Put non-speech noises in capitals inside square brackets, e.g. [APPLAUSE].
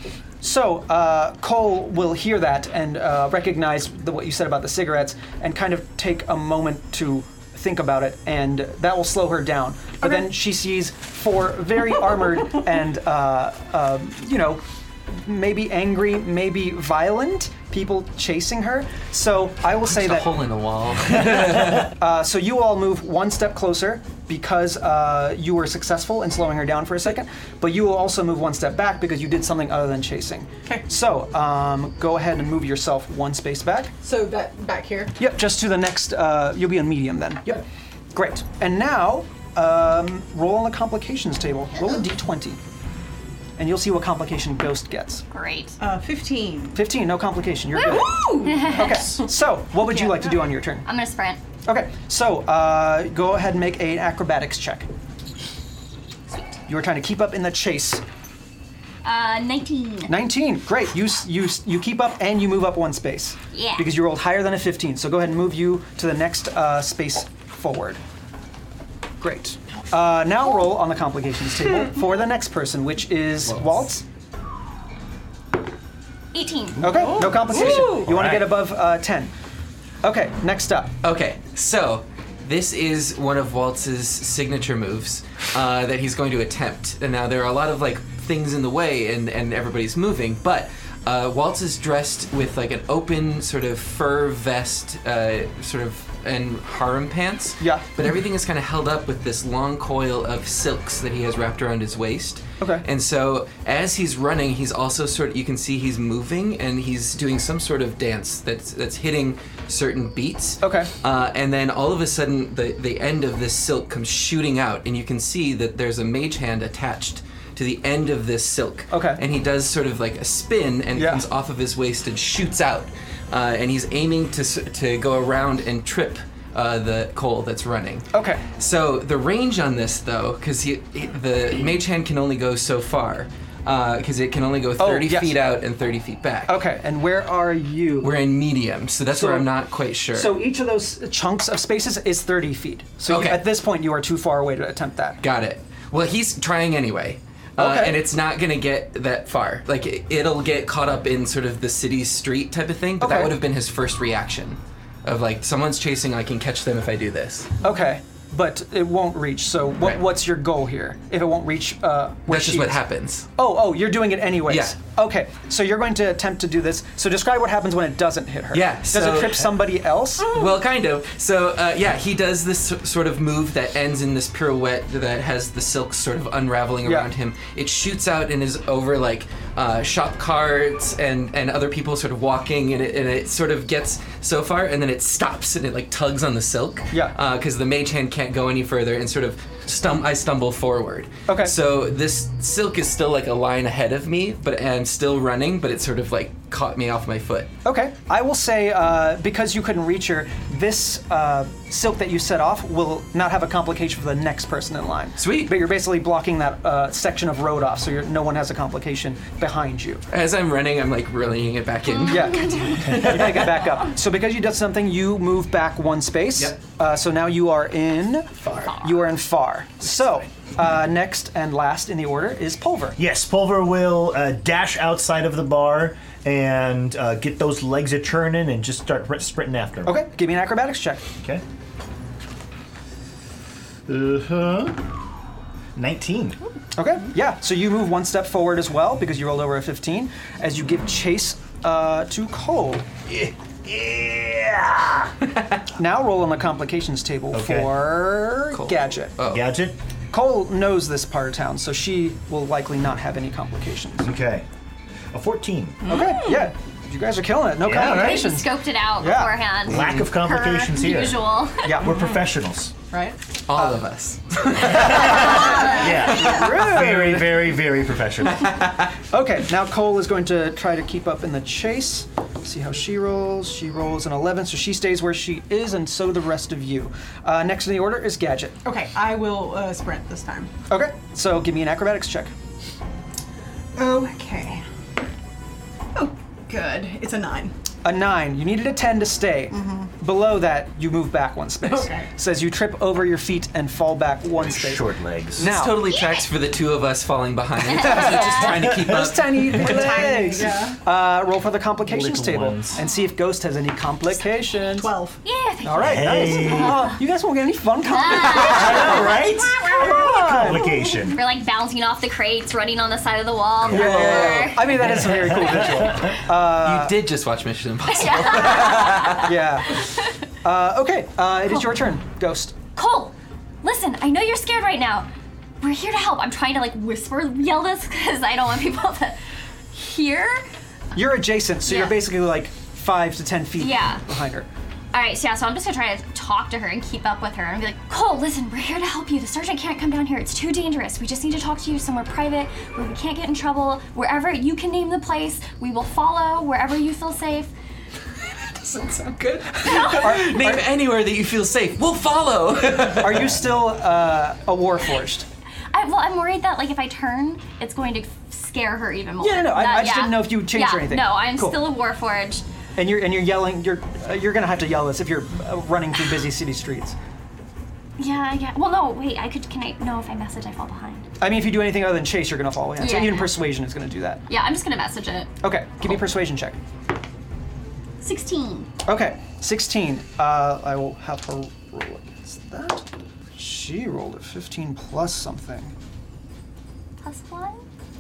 So uh, Cole will hear that and uh, recognize the, what you said about the cigarettes and kind of take a moment to think about it, and that will slow her down. But then she sees four very armored and uh, uh, you know maybe angry, maybe violent people chasing her. So I will say It's a that hole in the wall. so you all move one step closer because uh, you were successful in slowing her down for a second, but you will also move one step back because you did something other than chasing. Okay. So um, go ahead and move yourself one space back. So that back here. Yep, just to the next. Uh, you'll be on medium then. Yep. Great. And now um, roll on the complications table. Roll a d20, and you'll see what complication Ghost gets. Great. Uh, 15. 15, no complication. You're good. [LAUGHS] Ooh! Okay. So what would you like to do on your turn? I'm gonna sprint. Okay, so uh, go ahead and make an acrobatics check. You were trying to keep up in the chase. Uh, 19. 19, great. You s- you s- you keep up and you move up one space. Yeah. Because you rolled higher than a 15. So go ahead and move you to the next uh, space forward. Great. Uh, now roll on the complications [LAUGHS] table for the next person, which is Waltz. 18. Okay, no complication. Ooh. You want to Alright. get above uh, 10. Okay, next up. Okay, so this is one of Waltz's signature moves uh, that he's going to attempt. And now there are a lot of like things in the way, and and everybody's moving, but. Uh, Waltz is dressed with like an open sort of fur vest, uh, sort of, and harem pants. Yeah. But everything is kind of held up with this long coil of silks that he has wrapped around his waist. Okay. And so as he's running, he's also sort of, you can see he's moving and he's doing some sort of dance that's that's hitting certain beats. Okay. Uh, and then all of a sudden, the, the end of this silk comes shooting out, and you can see that there's a mage hand attached to the end of this silk. Okay. And he does sort of like a spin and Yeah. comes off of his waist and shoots out. Uh, and he's aiming to, s- to go around and trip uh, the coal that's running. Okay. So the range on this, though, because the mage hand can only go so far, because it can only go 30 Oh, yes. feet out and 30 feet back. Okay, and where are you? We're in medium, so that's So- where I'm not quite sure. So each of those chunks of spaces is 30 feet. So you- Okay. at this point, you are too far away to attempt that. Got it. Well, he's trying anyway. Uh, Okay. And it's not going to get that far. Like, it, it'll get caught up in sort of the city street type of thing, but Okay. that would have been his first reaction of like, someone's chasing, I can catch them if I do this. Okay, but it won't reach. So what, Right. what's your goal here? If it won't reach, uh, where That's she just what is? happens. Oh, oh, you're doing it anyways. Yeah. Okay, so you're going to attempt to do this. So describe what happens when it doesn't hit her. Yeah, Does it so- trip somebody else? Well, kind of. So, uh, yeah, he does this s- sort of move that ends in this pirouette that has the silk sort of unraveling Yeah. around him. It shoots out and is over like uh, shop carts and, and other people sort of walking, and it, and it sort of gets so far, and then it stops and it like tugs on the silk. Yeah. Because the mage hand can't go any further, and sort of stum- I stumble forward. Okay. So this silk is still like a line ahead of me, but and I'm still running, but it sort of like caught me off my foot. Okay, I will say uh, because you couldn't reach her, this uh, silk that you set off will not have a complication for the next person in line. Sweet. But you're basically blocking that uh, section of road off, so you're, no one has a complication behind you. As I'm running, I'm like rallying it back in. Yeah. you pick it back up. So because you did something, you move back one space. Yep. Uh, so now you are in far. You are in far. So uh, next and last in the order is Pulver. Yes, Pulver will uh, dash outside of the bar and uh, get those legs a churning and just start r- sprinting after him. Okay, give me an acrobatics check. Okay. Uh huh. 19. Okay, yeah. So you move one step forward as well because you rolled over a 15 as you give chase uh, to Cole. Yeah! Now roll on the complications table Okay. Oh. for Cole. Gadget. Gadget? Cole knows this part of town, so she will likely not have any complications. Okay. A 14. Okay, yeah. You guys are killing it. No Yeah, right? She complications. scoped it out Yeah. beforehand. Lack of Per complications here. Usual. [LAUGHS] Yeah, We're professionals. Right? All of us. Yeah. Rude. very, very, very professional. Okay, now Cole is going to try to keep up in the chase. See how she rolls. She rolls an 11, so she stays where she is, and so the rest of you. Uh, next in the order is Gadget. Okay, I will uh, sprint this time. Okay, so give me an acrobatics check. Okay. Oh, good. It's a nine. a nine. You needed a ten to stay. Below that, you move back one space. Okay. Says you trip over your feet and fall back one space. Short legs. This Now, totally tracks for the two of us falling behind. just trying to keep those up. tiny legs. yeah. Uh, roll for the complications Little table ones. and see if Ghost has any complications. Twelve. Yeah, thank you. All right, Hey. nice. Oh, you guys won't get any fun complications. I know, right? Complication. We're like bouncing off the crates, running on the side of the wall. I mean, that is a very [LAUGHS] cool visual. you did just watch Mission Impossible. [LAUGHS] Yeah. Uh, okay, uh, it is your turn, Ghost. Cole, listen, I know you're scared right now. We're here to help. I'm trying to like whisper, yell this because I don't want people to hear. You're adjacent, so you're Yeah. basically like five to ten feet Yeah. behind her. All right, so yeah, so I'm just gonna try to talk to her and keep up with her and be like, Cole, listen, we're here to help you. The sergeant can't come down here. It's too dangerous. We just need to talk to you somewhere private where we can't get in trouble. Wherever you can name the place, we will follow wherever you feel safe. Doesn't sound [LAUGHS] good. Name anywhere that you feel safe. We'll follow. Are you still uh, a warforged? I, well, I'm worried that like if I turn, it's going to scare her even more. Yeah, no, no, I- That- I just didn't know if you would change yeah, or anything. No, I'm Cool. still a Warforged. And you're and you're yelling. You're uh, you're gonna have to yell this if you're uh, running through busy city streets. Yeah, yeah. Well, no, wait. I could. Can I? No, if I message, I fall behind. I mean, if you do anything other than chase, you're gonna fall. Yeah. So Yeah. even persuasion is gonna do that. Yeah, I'm just gonna message it. Okay, give me a persuasion check. Sixteen. Okay, 16. Uh, I will have her roll against that. She rolled a 15 plus something. Plus one.